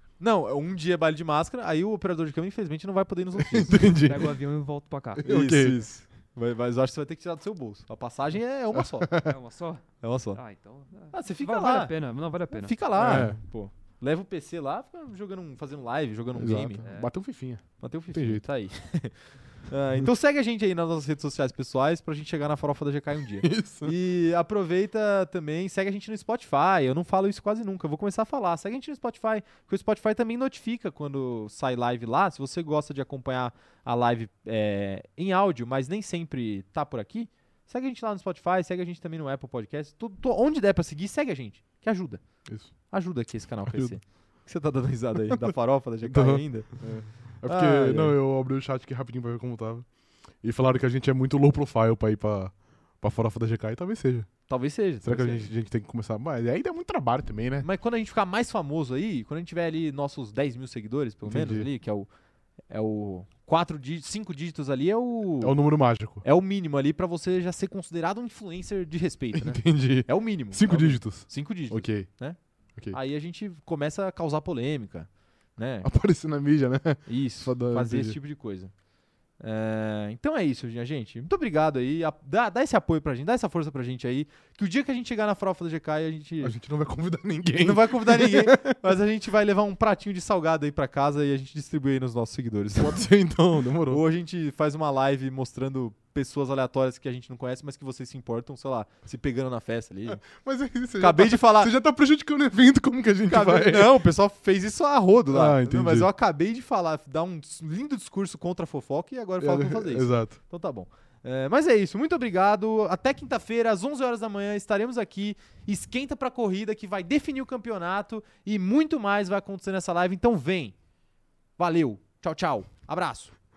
Não, é um dia é baile de máscara, aí o operador de câmera, infelizmente, não vai poder ir nos outros dias. Entendi. Pego o avião e volto pra cá. Isso, Ok. isso. Vai- Mas eu acho que você vai ter que tirar do seu bolso. A passagem é uma só. É uma só? É uma só. Ah, então. é. Ah, você fica Vale- lá. Vale a pena, não vale a pena. Fica lá, É. pô. Leva o PC lá, fica jogando, um- fazendo live, jogando um game. Exato. É. Bateu um fifinha. Matei o Fifi, Tem jeito. tá aí. Ah, então segue a gente aí nas nossas redes sociais pessoais pra gente chegar na farofa da GK um dia. Isso. E aproveita também, segue a gente no Spotify. Eu não falo isso quase nunca, eu vou começar a falar. Segue a gente no Spotify, porque o Spotify também notifica quando sai live lá. Se você gosta de acompanhar a live é, em áudio, mas nem sempre tá por aqui, segue a gente lá no Spotify, segue a gente também no Apple Podcast. Tudo, to- onde der pra seguir, segue a gente, que ajuda. Isso. Ajuda aqui esse canal a Ajuda. crescer. O que você tá dando risada aí? Da farofa, da GK Tô. ainda? É porque, Ai, não, ai. eu abri o chat aqui rapidinho pra ver como tava. E falaram que a gente é muito low profile pra ir pra, pra farofa da GK, e talvez seja. Talvez seja. Será que a talvez seja. gente, a gente tem que começar? Mas aí dá muito trabalho também, né? Mas quando a gente ficar mais famoso aí, quando a gente tiver ali nossos 10 mil seguidores, pelo menos Entendi. ali, que é o. É o. Quatro dígitos, cinco dígitos ali é o. É o número mágico. É o mínimo ali pra você já ser considerado um influencer de respeito, né? Entendi. É o mínimo. Cinco é o mínimo. dígitos. Cinco dígitos. Ok. né? Ok. Aí a gente começa a causar polêmica, né? Apareceu na mídia, né? Isso, Só dá- fazer esse entendi. tipo de coisa. É, então é isso, minha gente. Muito obrigado aí. A- Dá, dá esse apoio pra gente, dá essa força pra gente aí. Que o dia que a gente chegar na farofa da GK, a gente. A gente não vai convidar ninguém. Não vai convidar ninguém, mas a gente vai levar um pratinho de salgado aí pra casa e a gente distribui aí nos nossos seguidores. Pode ser então, demorou. Ou a gente faz uma live mostrando pessoas aleatórias que a gente não conhece, mas que vocês se importam, sei lá, se pegando na festa ali. Mas é isso, você já Acabei tá- de falar. Você já tá prejudicando o evento, como que a gente Acabei- vai? Não, o pessoal fez isso a rodo lá. Ah, entendeu? Mas entendi. eu acabei de falar, dar um s- lindo discurso contra a fofoca e agora eu falo que eu vou fazer isso. Exato. Então tá bom. É, mas é isso, muito obrigado. Até quinta-feira, às 11 horas da manhã, estaremos aqui. Esquenta pra corrida que vai definir o campeonato e muito mais vai acontecer nessa live. Então vem. Valeu. Tchau, tchau. Abraço.